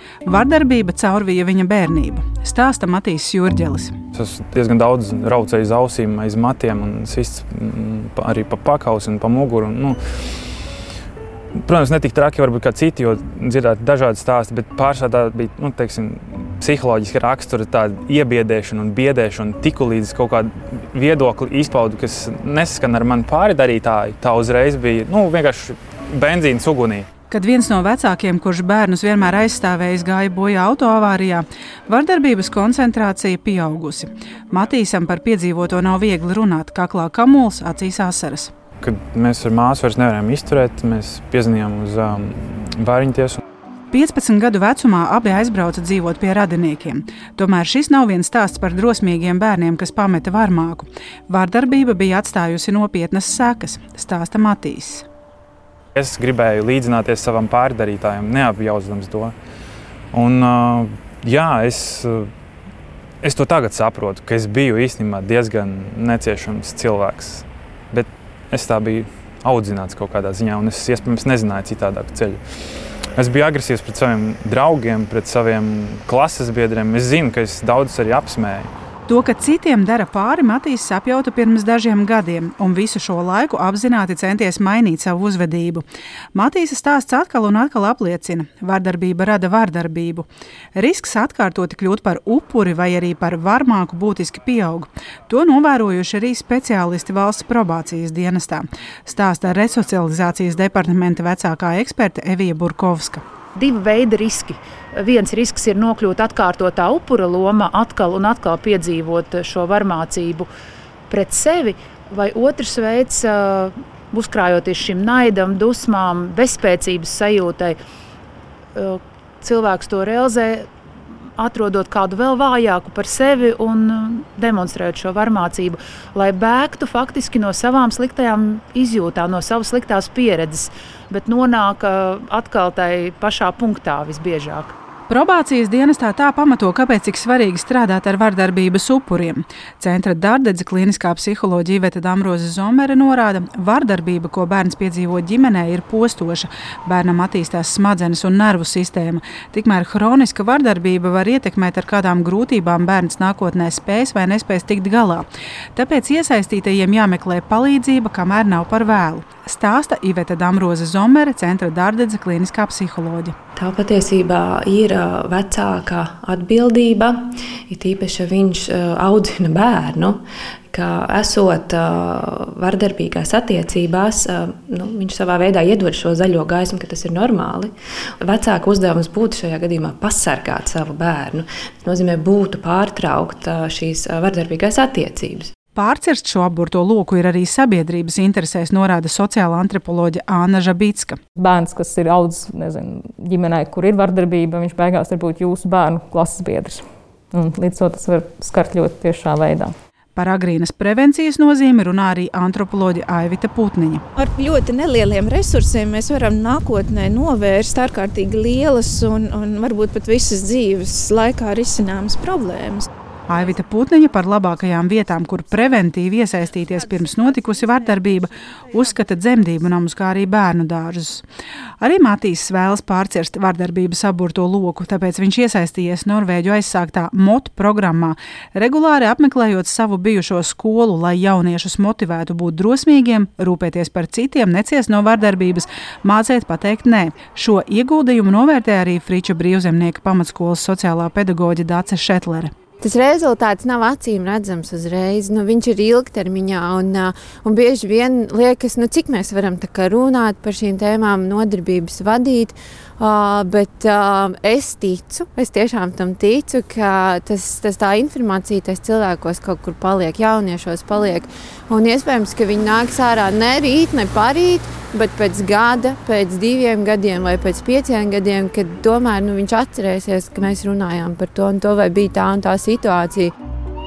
Vardarbība caurvīja viņa bērnību, stāsta Matīs Jurģelis. Es diezgan daudz raucēju aiz ausīm, aiz matiem, un sists mm, arī pa pakausi un pa muguru. Nu, Protams, ne tik traki varbūt kā citi, jo dzirdēt dažādi stāsti, bet pārsvarā bija nu, teiksim, psiholoģiska rakstura, iebiedēšana un biedēšana. Tiku līdz kaut kāda viedokļa izpaudu, kas nesaskan ar mani pārdarītāju, tā uzreiz bija nu, vienkārši benzīna ugunī. Kad viens no vecākiem, kurš bērnus vienmēr aizstāvējis, gāja bojā autoavārijā, vardarbības koncentrācija pieaugusi. Matīsam par piedzīvoto nav viegli runāt, kaklā kamuls, acīs asaras. Kad mēs ar māsu vairs nevarējām izturēt, mēs piezinājām uz um, bērnu tiesu. 15 gadu vecumā abi aizbrauca dzīvot pie radiniekiem. Tomēr šis nav viens stāsts par drosmīgiem bērniem, kas pameta varmāku. Vārdarbība bija atstājusi nopietnas sekas, stāsta Matīs. Es gribēju līdzināties savam pārdarītājam, neapjausdams to. Un, jā, es, es to tagad saprotu, ka es biju īstenībā diezgan neciešams cilvēks. Bet es tā biju audzināts kaut kādā ziņā, un es iespējams nezināju citādāku ceļu. Es biju agresīvs pret saviem draugiem, pret saviem klases biedriem. Es zinu, ka es daudzus arī apsmēju. To, ka citiem dara pāri, Matīs sapjauta pirms dažiem gadiem, un visu šo laiku apzināti centies mainīt savu uzvedību. Matīsa stāsts atkal un atkal apliecina, ka vardarbība rada vardarbību. Risks atkārtoti kļūt par upuri vai arī par varmāku būtiski pieaug. To novērojuši arī speciālisti valsts probācijas dienestā, stāsta resocializācijas departamenta vecākā eksperte Evija Burkovska divi veidi riski. Viens risks ir nokļūt atkārtotā upura lomā, atkal un atkal piedzīvot šo varmācību pret sevi, vai otrs veids, uzkrājoties šim naidam, dusmām, bezspēcības sajūtai, cilvēks to realizē atrodot kādu vēl vājāku par sevi un demonstrējot šo varmācību, lai bēgtu faktiski no savām sliktajām izjūtām, no savas sliktās pieredzes, bet nonāk atkal tajā pašā punktā visbiežāk. Probācijas dienestā tā pamato, kāpēc tik svarīgi strādāt ar vardarbības upuriem. Centra Dārdedze kliniskā psiholoģija Veta Damroza Zomere norāda, ka vardarbība, ko bērns piedzīvo ģimenē, ir postoša. Bērnam attīstās smadzenes un nervu sistēma. Tikmēr hroniska vardarbība var ietekmēt, ar kādām grūtībām bērns nākotnē spēs vai nespēs tikt galā. Tāpēc iesaistītajiem jāmeklē palīdzība, kamēr nav par vēlu stāsta Iveta Damroza Zomere, Centra Dārdedze kliniskā psiholoģija. Tā patiesībā ir vecāka atbildība, it īpaši, viņš audzina bērnu, ka esot vardarbīgās attiecībās, nu, viņš savā veidā iedod šo zaļo gaismu, ka tas ir normāli. Vecāka uzdevums būtu šajā gadījumā pasargāt savu bērnu. Tas nozīmē, būtu pārtraukt šīs vardarbīgās attiecības. Pārcirst šo aburto loku ir arī sabiedrības interesēs, norāda sociāla antropoloģija Anna Žabitska. Bērns, kas ir audzis ģimenē, kur ir vardarbība, viņš beigās var būt jūsu bērnu klases biedrs. Un līdz to tas var skart ļoti tiešā veidā. Par agrīnas prevencijas nozīmi runā arī antropoloģija Aivita Putniņa. Ar ļoti nelieliem resursiem mēs varam nākotnē novērst ārkārtīgi lielas un, un varbūt pat visas dzīves laikā risināmas problēmas. Aivita Putniņa par labākajām vietām, kur preventīvi iesaistīties pirms notikusi vardarbība, uzskata dzemdību namus, kā arī bērnu dārzus. Arī Matīs vēlas pārcirst vardarbības aburto loku, tāpēc viņš iesaistījies Norvēģu aizsāktā MOT programmā, regulāri apmeklējot savu bijušo skolu, lai jauniešus motivētu būt drosmīgiem, rūpēties par citiem, neciest no vardarbības, mācīt pateikt nē. Šo ieguldījumu novērtē arī Friča brīvzemnieka pamatskolas sociālā pedagoģa Dāce Šetlere. Tas rezultāts nav acīm redzams uzreiz. Nu, viņš ir ilgtermiņā, un, un bieži vien liekas, nu, cik mēs varam runāt par šīm tēmām, nodarbības vadīt. Uh, bet uh, es ticu, es tiešām tam ticu, ka tas, tas tā informācija tas cilvēkos kaut kur paliek, jauniešos paliek. Un iespējams, ka viņi nāks ārā ne rīt, ne parīt, bet pēc gada, pēc diviem gadiem vai pēc pieciem gadiem, kad tomēr nu, viņš atcerēsies, ka mēs runājām par to un to, vai bija tā un tā situācija.